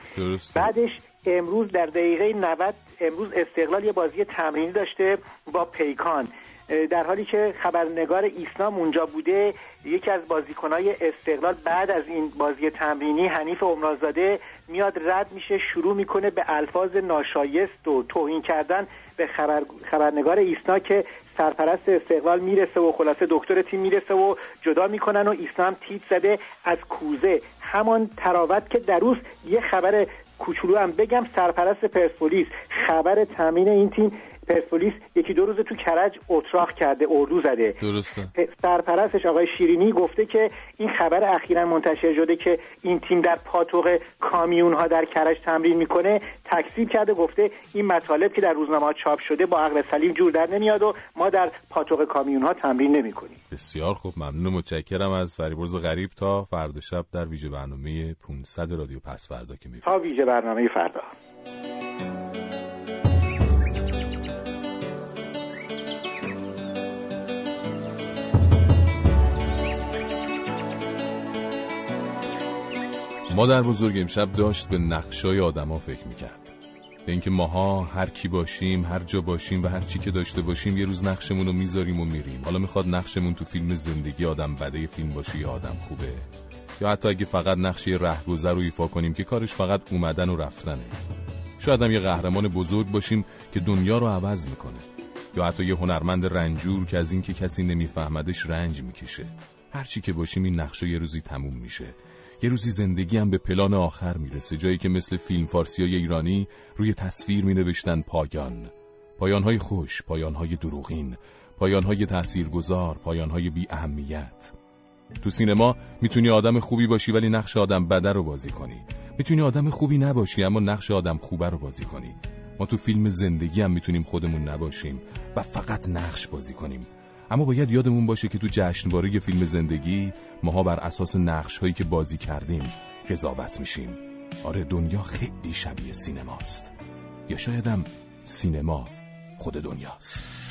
درست بعدش امروز در دقیقه 90 امروز استقلال یه بازی تمرینی داشته با پیکان. در حالی که خبرنگار ایسلام اونجا بوده یکی از بازیکنهای استقلال بعد از این بازی تمرینی حنیف عمرانزاده میاد رد میشه شروع می‌کنه به الفاظ ناشایست و توهین کردن به خبر... خبرنگار ایسنا که سرپرست استقلال می‌رسه و خلاصه دکتر تیم می‌رسه و جدا می‌کنن و ایسنا هم تیت زده از کوزه. همان تراوت که در روز یه خبر کوچولو هم بگم سرپرست پرسپولیس. خبر تامین این تیم پرسپولیس یکی دو روز تو کرج اتراق کرده اردو زده. درسته. سرپرستش آقای شیرینی گفته که این خبر اخیرا منتشر شده که این تیم در پاتوق کامیون ها در کرج تمرین می‌کنه. تکذیب کرده گفته این مطالب که در روزنامه ها چاپ شده با عقل سلیم جور در نمیاد و ما در پاتوق کامیون ها تمرین نمی‌کنیم. بسیار خوب ممنون متشکرم از فریبرز غریب تا فردا شب در ویژه برنامه 500 رادیو پس فردا که می‌بینیم تا ویژه برنامه فردا. مادر بزرگ امشب داشت به نقشای آدما فکر می‌کرد. به اینکه ماها هر کی باشیم هر جا باشیم و هر چی که داشته باشیم یه روز نقشمون رو می‌ذاریم و میریم. حالا می‌خواد نقشمون تو فیلم زندگی آدم بده فیلم باشه یا آدم خوبه. یا حتی اگه فقط نقش رهگذر رو ایفا کنیم که کارش فقط اومدن و رفتنه. شاید هم یه قهرمان بزرگ باشیم که دنیا رو عوض می‌کنه. یا حتی یه هنرمند رنجور که از اینکه کسی نمیفهمدش رنج می‌کشه. هر چی که باشیم این نقشه یه روزی تموم میشه. یه روزی زندگی هم به پلان آخر می‌رسه جایی که مثل فیلم فارسی های ایرانی روی تصویر می نوشتن پایان. پایانهای خوش، پایانهای دروغین پایانهای تاثیرگذار، پایانهای بی اهمیت. تو سینما می‌تونی آدم خوبی باشی ولی نقش آدم بده رو بازی کنی. می‌تونی آدم خوبی نباشی اما نقش آدم خوبه رو بازی کنی. ما تو فیلم زندگی هم می‌تونیم خودمون نباشیم و فقط نقش بازی کنیم. اما باید یادمون باشه که تو جشنواره فیلم زندگی ماها بر اساس نقش هایی که بازی کردیم قضاوت میشیم. آره دنیا خیلی شبیه سینماست. یا شایدم سینما خود دنیاست.